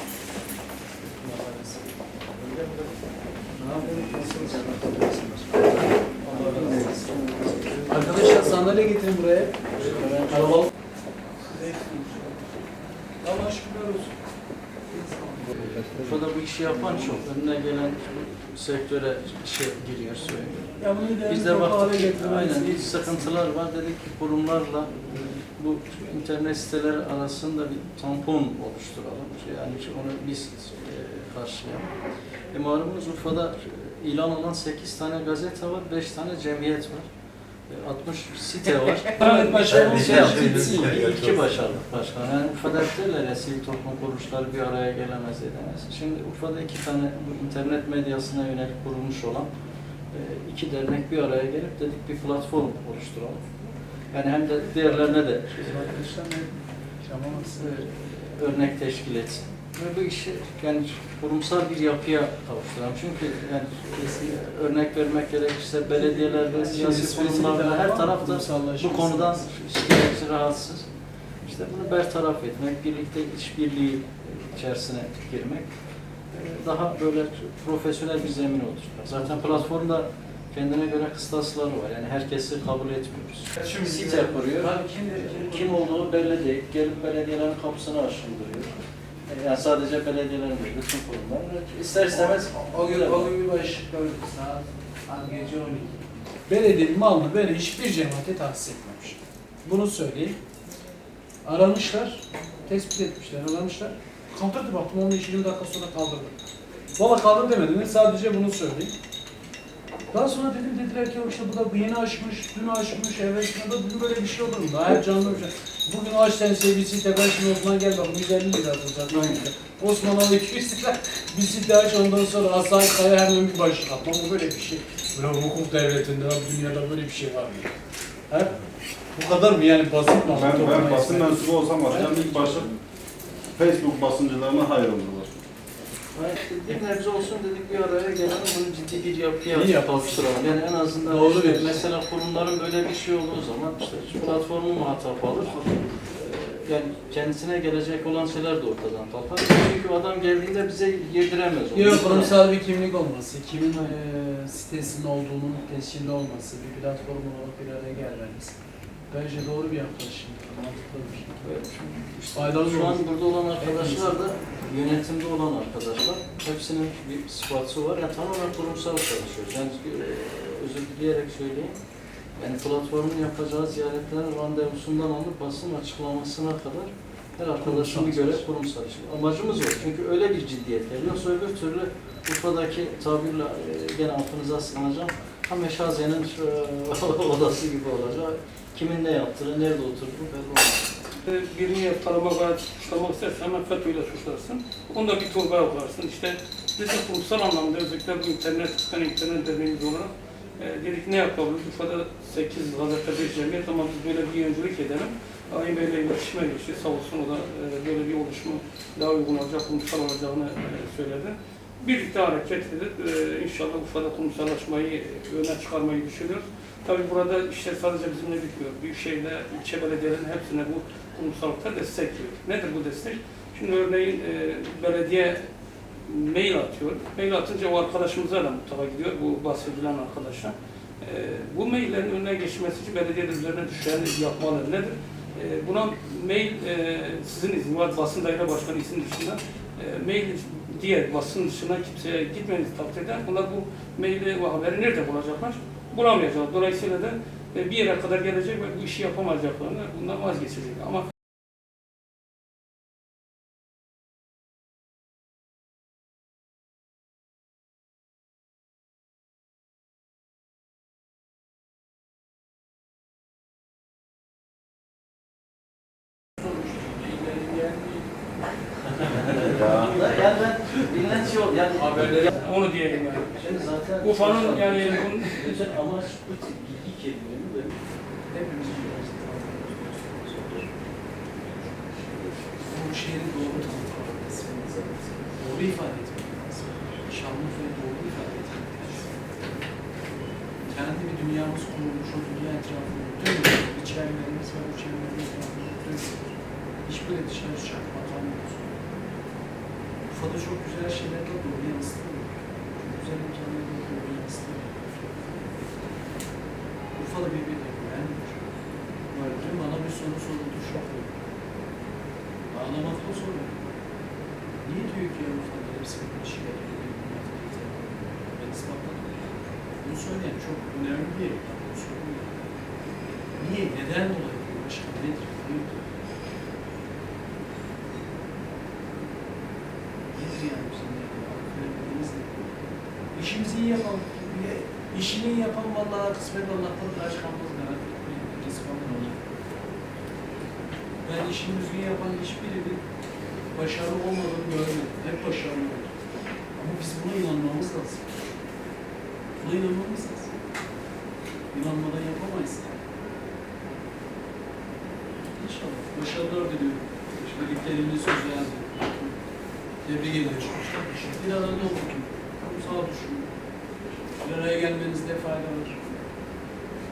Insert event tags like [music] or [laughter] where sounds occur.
Arkadaşlar sandalye getirin buraya. Kalabalık. Allah şükürler olsun. Urfa'da bu işi yapan çok. Önüne gelen sektöre işe giriyor bunu Biz de baktık, aynen hiç sıkıntılar var. Dedik ki kurumlarla bu internet siteleri arasında bir tampon oluşturalım. Yani onu biz e, karşılayalım. E, malumunuz Urfa'da ilan olan 8 tane gazete var, 5 tane cemiyet var. E, 60 site var. [laughs] Evet, bir şey. İki başarılı başkan. Yani Urfa'da derler ya sivil toplum kuruluşları bir araya gelemez edemez. Şimdi Urfa'da iki tane bu internet medyasına yönelik kurulmuş olan e, iki dernek bir araya gelip dedik bir platform oluşturalım. Yani hem de diğerlerine de Arkadaşlar ne? Yapamazsın. e, örnek teşkil etsin. Ve bu işi yani kurumsal bir yapıya kavuşturalım. Çünkü yani örnek vermek gerekirse belediyelerde, siyasi kurumlarda her tarafta bu konudan şikayetçi, rahatsız. İşte bunu bertaraf etmek, birlikte işbirliği içerisine girmek e, daha böyle profesyonel bir zemin oluşturmak. Zaten platformda kendine göre kıstasları var. Yani herkesi kabul etmiyoruz. Şimdi Site kuruyor. Kim olduğu belli değil. Gelip belediyelerin kapısını aşındırıyor. E, Yani sadece belediyelerin değil, bütün kurumlar. İster istemez O gün, o gün bir başlık gördük saat an gece 12. Belediyenin malını böyle hiçbir cemaate tahsis etmemiş. Bunu söyleyeyim. Aramışlar, tespit etmişler, aramışlar. Kaldırdı baktım 15-20 dakika sonra kaldırdı. Valla kaldır demedim, sadece bunu söyleyeyim. Daha sonra dedim dediler ki işte bu da bu yeni açmış, dün açmış, evvelsi da bugün böyle bir şey olur mu? Daha hep canlı bir şey. Bugün aç sen sevgisi tekrar şimdi Osman gel bak 150 lira alacak. Osman al 200 lira. Bir site aç ondan sonra Hasan Kaya hemen bir başlık atma. Bu böyle bir şey. Böyle hukuk devletinde, dünyada böyle bir şey var mı? He? Bu kadar mı yani basit mi? Ben, ben basın mensubu olsam atacağım ilk başta Facebook basıncılarına hayır olurlar. Bir nebze olsun dedik bir araya gelelim bunu ciddi bir yapıya İyi yapmış. kavuşturalım. Yani en azından Doğru işte mesela kurumların böyle bir şey olduğu zaman işte şu platformu muhatap alır. Ee, Yani kendisine gelecek olan şeyler de ortadan kalkar. Çünkü adam geldiğinde bize yediremez onu. Yok kurumsal bir kimlik olması, kimin eee sitesinin olduğunun tescilli olması, bir platform olarak bir araya gelmemiz. Bence doğru bir yaklaşım, mantıklı bir şey. Evet, işte Faydalı Şu an burada olan arkadaşlar da yönetimde olan arkadaşlar. Hepsinin bir sıfatı var. Yani tamamen kurumsal çalışıyoruz. Yani e, özür dileyerek söyleyeyim. Yani platformun yapacağı ziyaretlerin randevusundan alıp basın açıklamasına kadar her arkadaşın bir görev kurumsal iş. Amacımız o. Çünkü öyle bir ciddiyet geliyor. Yoksa öbür türlü Urfa'daki tabirle e, gene altınıza sığınacağım. Ha Meşaze'nin e, [laughs] odası gibi olacak. Kimin ne yaptığı, nerede oturduğu belli olmaz. Birini tanımak veya suçlamak istersen hemen FETÖ'yle suçlarsın. Onu da bir torba yaparsın. İşte biz de kurumsal anlamda özellikle bu internet, çıkan internet derneğimiz olarak e, dedik ne yapabiliriz? Ufada 8 gazete, 5 cemiyet ama biz böyle bir yöncülük edelim. Ayın Bey'le iletişime geçti. Sağ olsun o da e, böyle bir oluşumu daha uygun olacak, kurumsal olacağını e, söyledi. Birlikte hareket edip e, inşallah Ufa'da kurumsallaşmayı öne çıkarmayı düşünüyoruz. Tabii burada işte sadece bizimle bitmiyor. Büyükşehir'de ilçe belediyelerin hepsine bu kurumsallıkta destek veriyor. Nedir bu destek? Şimdi örneğin e, belediye mail atıyor. Mail atınca o arkadaşımıza da mutlaka gidiyor, bu bahsedilen arkadaşa. E, bu maillerin önüne geçmesi için belediye de üzerine düşeni yapmalı. Nedir? E, buna mail e, sizin izin basın daire başkanı isim dışında e, mail diğer basın dışına kimseye gitmeniz takdirde bunlar bu maili ve haberi nerede bulacaklar? Bulamayacaklar. Dolayısıyla da bir yere kadar gelecek ve bu işi yapamayacaklarını bundan vazgeçecek. Ama Ya. Yani ben bilinen şey oldu. Yani haberleri onu diyelim yani. Urfa'nın yani bunun amaç bilgi kirliliğini de hepimiz Bu şehri doğru tanıtmalıyız. Doğru ifade etmek lazım. Şanlıurfa'yı doğru ifade etmek lazım. Kendi bir dünyamız kurulmuş, o dünya etrafında dönüyor. İçerilerimiz ve uçerilerimiz etrafında dönüyor. kredi çalışacak bakan olsun. Urfa'da çok güzel şeyler de doğru yansıtıyor. Güzel imkanlar da doğru yansıtıyor. Urfa'da birbirine güvenmiyor. Bana bir soru soruldu şok oldum. Ağlamakla soruyor. Niye diyor ki Urfa'da hepsi bir işi yapıyor? Ben ispatladım. Bunu söyleyen çok önemli bir söylüyor. Niye? Neden dolayı? Başka nedir? Diyor. Nedir yani bizim ne? Öğrenmemiz ne? İşimizi iyi yapalım. İşini iyi yapan vallahi kısmet Allah'tan taş kalmaz merak etmeyin. Alın ona. Ben işini düzgün yapan hiçbirini başarılı olmadığını görmedim. Hep başarılı oldu. Ama biz buna inanmamız lazım. Buna inanmamız lazım. İnanmadan yapamayız. İnşallah. Başarılar diliyorum. Birliklerimizi sözü yazdım. Tebrik ediyorum. Bir arada olduk. Sağ düşünün. Bir araya gelmenizde fayda var.